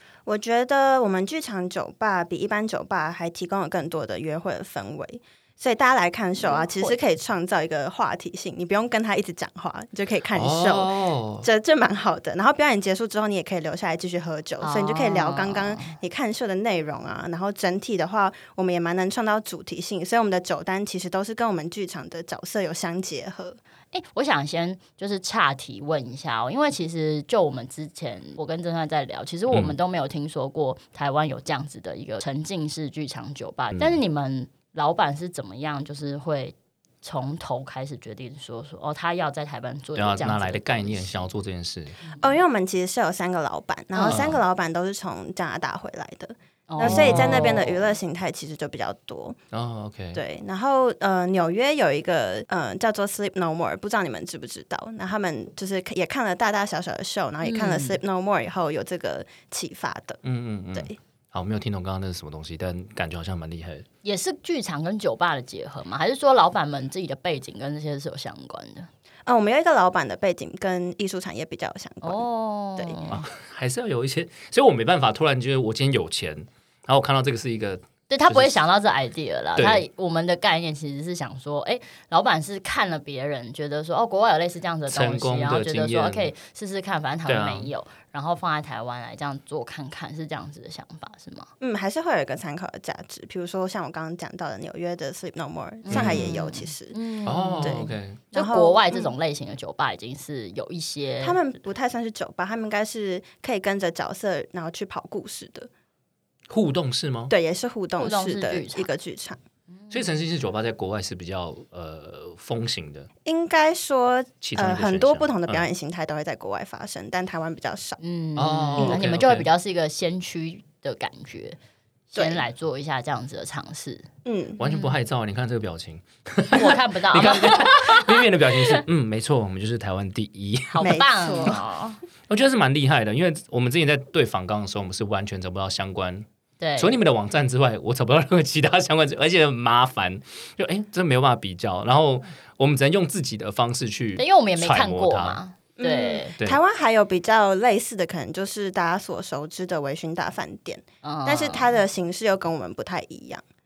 我觉得我们剧场酒吧比一般酒吧还提供了更多的约会的氛围。所以大家来看秀约啊，会其实是可以创造一个话题性，你不用跟他一直讲话，你就可以嗯看秀，哦，这这蛮好的。然后表演结束之后，你也可以留下来继续喝酒，所以你就可以聊刚刚哦你看秀的内容啊。然后整体的话，我们也蛮能创造主题性，所以我们的酒单其实都是跟我们剧场的角色有相结合。哎、我想先就是岔题问一下哦，因为其实就我们之前我跟郑帅在聊，其实我们嗯都没有听说过台湾有这样子的一个沉浸式剧场酒吧，嗯但是你们老板是怎么样，就是会从头开始决定说说哦，他要在台湾做一然个后这样啊哪子来的概东念西想要做这件事？哦，因为我们其实是有三个老板，然后嗯三个老板都是从加拿大回来的，那哦所以在那边的娱乐形态其实就比较多。哦，OK，对，然后呃，纽约有一个呃叫做 Sleep No More，不知道你们知不知道？那他们就是也看了大大小小的秀，然后也看了嗯 Sleep No More 以后有这个启发的。嗯嗯嗯，对。好，没有听懂刚刚那是什么东西，但感觉好像蛮厉害的。也是剧场跟酒吧的结合吗？还是说老板们自己的背景跟这些是有相关的？呃，我们有一个老板的背景跟艺术产业比较有相关。哦，对啊还是要有一些，所以我没办法突然觉得我今天有钱，然后我看到这个是一个对他就是不会想到这 idea 啦。对他我们的概念其实是想说，哎、老板是看了别人，觉得说哦，国外有类似这样子的东成西，功的然后觉得经说验哦可以试试看，反正台湾对啊没有，然后放在台湾来这样做看看，是这样子的想法是吗？嗯，还是会有一个参考的价值。比如说像我刚刚讲到的纽约的 Sleep No More，上海也有，其实、嗯哦对，OK，就然后嗯国外这种类型的酒吧已经是有一些他们不太算是酒吧，他们应该是可以跟着角色然后去跑故事的。互动式吗？对，也是互动互动式式的剧场一个剧场。所以沉浸式酒吧在国外是比较呃风行的，应该说，其中呃，一个选项很多不同的表、嗯演形态都会在国外发生，但台湾比较少。嗯，哦嗯 OK，你们就会 OK 比较是一个先驱的感觉，对先来做一下这样子的尝 试。嗯，哦完全不害臊。啊你看这个表情，我看不到，你看 Vivian 的表情是嗯，没错，我们就是台湾第一。 好棒哦！我觉得是蛮厉害的，因为我们之前在对访纲的时候，我们是完全找不到相关，对，除了你们的网站之外，我找不到任何其他相关资， 而且很麻烦，就哎，真的没有办法比较。然后我们只能用自己的方式去对，因为我们也没看过揣摩它嘛，对，对台湾还有比较类似的，可能就是大家所熟知的微醺大饭店，嗯但是它的形式又跟我们不太一样。